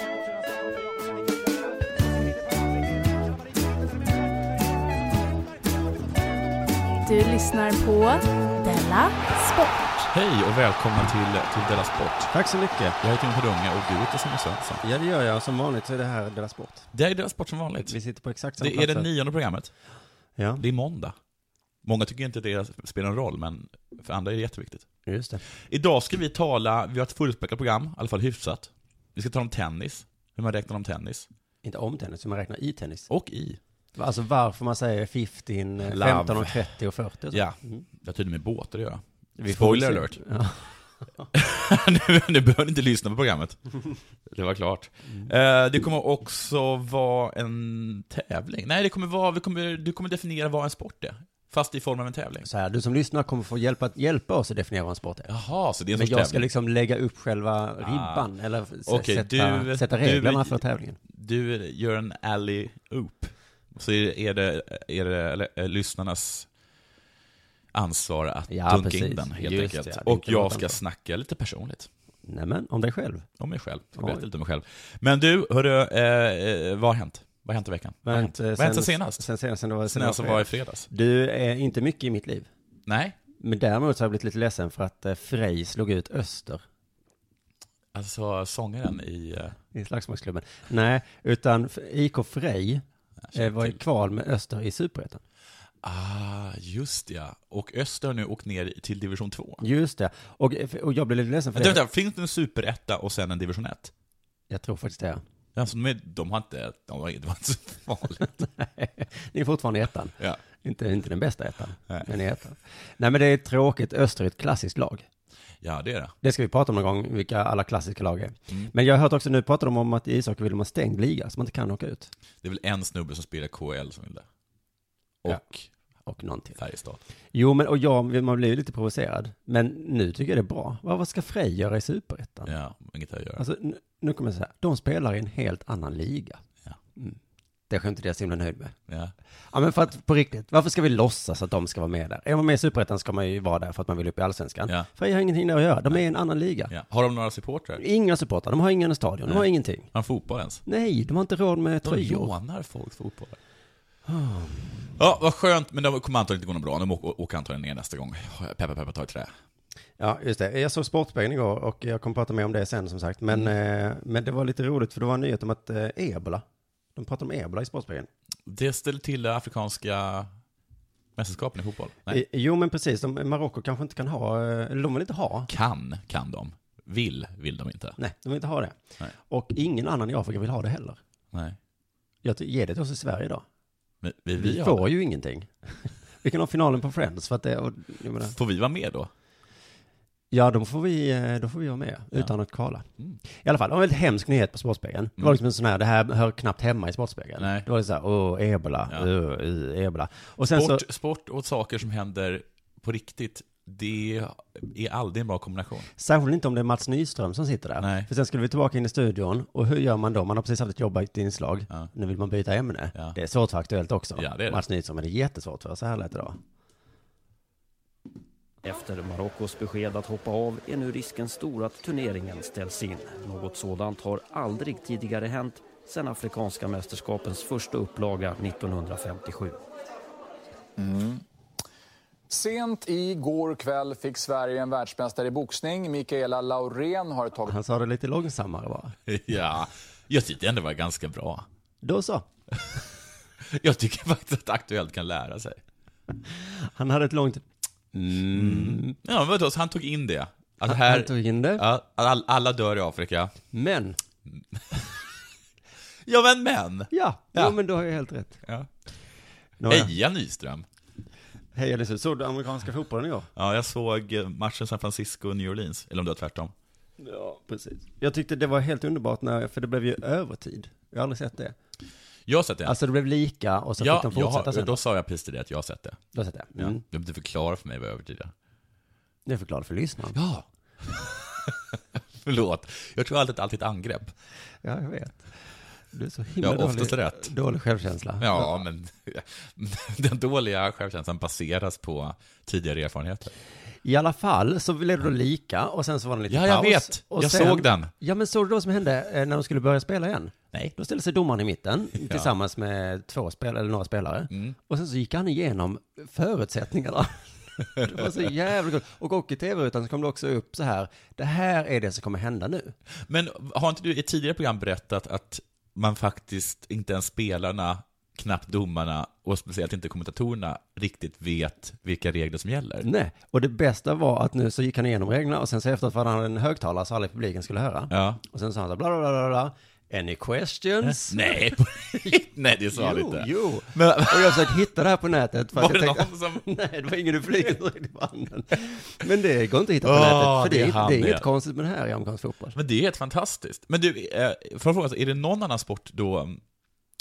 Du lyssnar på Della Sport. Hej och välkomna till, till Della Sport. Tack så mycket. Jag heter Jon Hedunga och du heter Simon Svensson. Ja, det gör jag. Som vanligt så är det här Della Sport. Det här är Della Sport som vanligt. Vi sitter på exakt samma Det är det platser. nionde programmet. Ja, Det är måndag. Många tycker inte det spelar någon roll, men för andra är det jätteviktigt. just det. Idag ska vi tala, vi har ett fullspäckat program, i alla fall hyfsat. Vi ska tala om tennis, hur man räknar om tennis. Inte om tennis, hur man räknar i tennis. Och i. Alltså varför man säger 15, eh, Love. 15 och 30 och 40. och så. Ja, Mm. det har tydligen med båtar att göra. Vi får Spoiler väl se. alert. Ja. nu, nu behöver ni inte lyssna på programmet. Det var klart. Eh, det kommer också vara en tävling. Nej, det kommer vara, vi kommer, du kommer definiera vad en sport är. Fast i form av en tävling. Så här, du som lyssnar kommer få hjälpa, hjälpa oss att definiera vad en sport är. Jaha, så det är en Men sorts jag ska tävling. Ah. liksom lägga upp själva ribban, eller s- Okej, sätta, du- sätta du- reglerna för tävlingen. Du gör en alley oop. Så är det, är det eller, eh, lyssnarnas ansvar att Ja, dunka in precis. den, helt Just enkelt. det, ja, det Och är inte jag något ska annat. snacka lite personligt. Nämen, om dig själv. Om mig själv. Jag Oj. berätta lite om mig själv. Men du, hörru, eh, eh, vad har hänt? Vad har hänt i veckan? Vad har hänt? eh, Vad har hänt sen senast? Sen senast, sen det var, Sen jag som var i fredags? Du är inte mycket i mitt liv. Nej, Men däremot så har jag blivit lite ledsen för att eh, Frej slog ut Öster alltså sångaren i... eh, i slagsmålsklubben. Nej, utan f- IK Frej eh, var i kval med Öster i Superettan. Ah, just det, ja. Och Öster har nu åkt ner till division 2. Just det. Och, eh, och jag blev lite ledsen för Vänta, det. vänta, finns det en superetta och sen en division 1? Jag tror faktiskt det. Alltså, de, är- de har inte... De var, det var inte så farligt. Ni är fortfarande i ettan. Ja. Inte, inte den bästa ettan, Nej. men i ettan. Nej, men det är tråkigt. Öster är ett klassiskt lag. ja, det är det. Det ska vi prata om någon gång, vilka alla klassiska lag är. Mm. Men jag har hört också nu, pratar de om att i ishockey vill man stängd liga, så man inte kan åka ut. Det är väl en snubbe som spelar KL som vill det. Ja. Och Och någon till. Färjestad. Jo, men och jag, man blir ju lite provocerad. Men nu tycker jag det är bra. Vad, vad ska Frej göra i superettan? Ja, inget att göra. Alltså, nu, nu kommer jag säga, de spelar i en helt annan liga. Ja. Mm. Det är jag inte det jag är så himla nöjd med. Ja. Ja, men för att på riktigt, varför ska vi låtsas att de ska vara med där? Är man med i superettan ska man ju vara där för att man vill upp i allsvenskan. Ja. Frej har ingenting där att göra, de är i en annan liga. Ja. Har de några supportrar? Inga supportrar, de har ingen stadion, de har ingenting. Har de fotboll ens? Nej, de har inte råd med De tröjor. lånar folk fotboll. Ah. Ja, vad skönt, men det kommer antagligen inte gå något bra. De åker, åker antagligen ner nästa gång. Peppa, peppa, ta i trä. Ja, just det. Jag såg Sportspegeln igår och jag kommer prata mer om det sen som sagt. Men, Mm. eh, men det var lite roligt för det var en nyhet om att eh, ebola, de pratar om ebola i Sportspegeln. Det ställer till det afrikanska mästerskapen i fotboll. Nej, I- Eh, Jo, men precis, de, Marocko kanske inte kan ha, eh, eller de vill inte ha kan, kan de. Vill, vill de inte. Nej, de vill inte ha det. Nej. Och ingen annan i Afrika vill ha det heller. Nej. Jag ty- ger det till oss i Sverige idag. Men vi, Vi, vi har får det. ju ingenting. vi kan ha finalen på Friends för att det, och, jag menar, Får vi vara med då? ja då får vi, eh, då får vi vara med utan att kvala. Mm. I alla fall, det var en väldigt hemsk nyhet på Sportspegeln. Det var liksom en sån här, det här hör knappt hemma i Sportspegeln. Nej. Det var lite så här, åh, ebola, Ja. ja. ebola. Och sen Sport, så, sport och saker som händer på riktigt, det är aldrig en bra kombination. särskilt inte om det är Mats Nyström som sitter där. Nej. För sen skulle vi tillbaka in i studion, och hur gör man då? Man har precis haft ett jobbigt inslag, Ja. nu vill man byta ämne. Ja. Det är svårt för Aktuellt också. Ja, det är det. Mats Nyström, men det är jättesvårt för, så här lät det då. Efter Marockos besked att hoppa av är nu risken stor att turneringen ställs in. Något sådant har aldrig tidigare hänt sedan Afrikanska mästerskapens första upplaga 1957. Sent igår kväll fick Sverige en världsmästare i boxning. Mikaela Laurén har tagit Han sa det lite långsammare bara. ja, jag tyckte ändå det var ganska bra. Då så. Jag tycker faktiskt att Aktuellt kan lära sig. Han hade ett långt... Ja, men vadå, så han tog in det. Att Han här, tog in det. Ja, all, alla dör i Afrika. Men, Ja, men men! ja, Ja. Jo, men då har jag helt rätt. Ja. Nåja. Heja Nyström! Hej, Elisabeth. Såg du amerikanska fotbollen igår? Ja, jag såg eh, matchen San Francisco-New Orleans, eller om det var tvärtom. Ja, precis. Jag tyckte det var helt underbart, när, för det blev ju övertid. Jag har aldrig sett det. Jag har sett det. Alltså det blev lika och så ja, fick de jag har- fortsätta sen. då Då, sa jag precis till dig att jag har sett det. har jag sett det. Ja. Mm. Du behöver inte förklara för mig vad övertid är. Det förklarar för lyssnaren. Ja! Förlåt, jag tror alltid att allt är ett angrepp. Ja, jag vet. Du är så himla Jag har oftast dålig, rätt. dålig självkänsla. Ja, men den dåliga självkänslan baseras på tidigare erfarenheter. I alla fall så blev det då lika och sen så var det en liten Ja, jag paus. vet. Och Jag såg den. Ja, men såg du då vad som hände eh, när de skulle börja spela igen? Nej. Då ställde sig domaren i mitten tillsammans med två spelare, eller några spelare. Mm. Och sen så gick han igenom förutsättningarna. Det var så jävla kul. Och, och i tv-rutan så kom det också upp så här, det här är det som kommer hända nu. Men har inte du i ett tidigare program berättat att man faktiskt inte ens spelarna, knappt domarna och speciellt inte kommentatorerna riktigt vet vilka regler som gäller? Nej, och det bästa var att nu så gick han igenom reglerna och sen så efteråt var han en högtalare så alla i publiken skulle höra. Ja. Och sen sa han så här, bla bla bla bla, bla, any questions? Nej, på riktigt. nej det sa du jo, inte. jo. Men, Och jag försökte hitta det här på nätet. För var att det jag tänkte, någon som... Nej, det var ingen du flygade i handen. Men det går inte att hitta på Åh, nätet, för det är det, är- han det är det. inget konstigt med det här i amerikansk fotboll. Men det är helt fantastiskt. Men du, eh, för att fråga, så, är det någon annan sport då,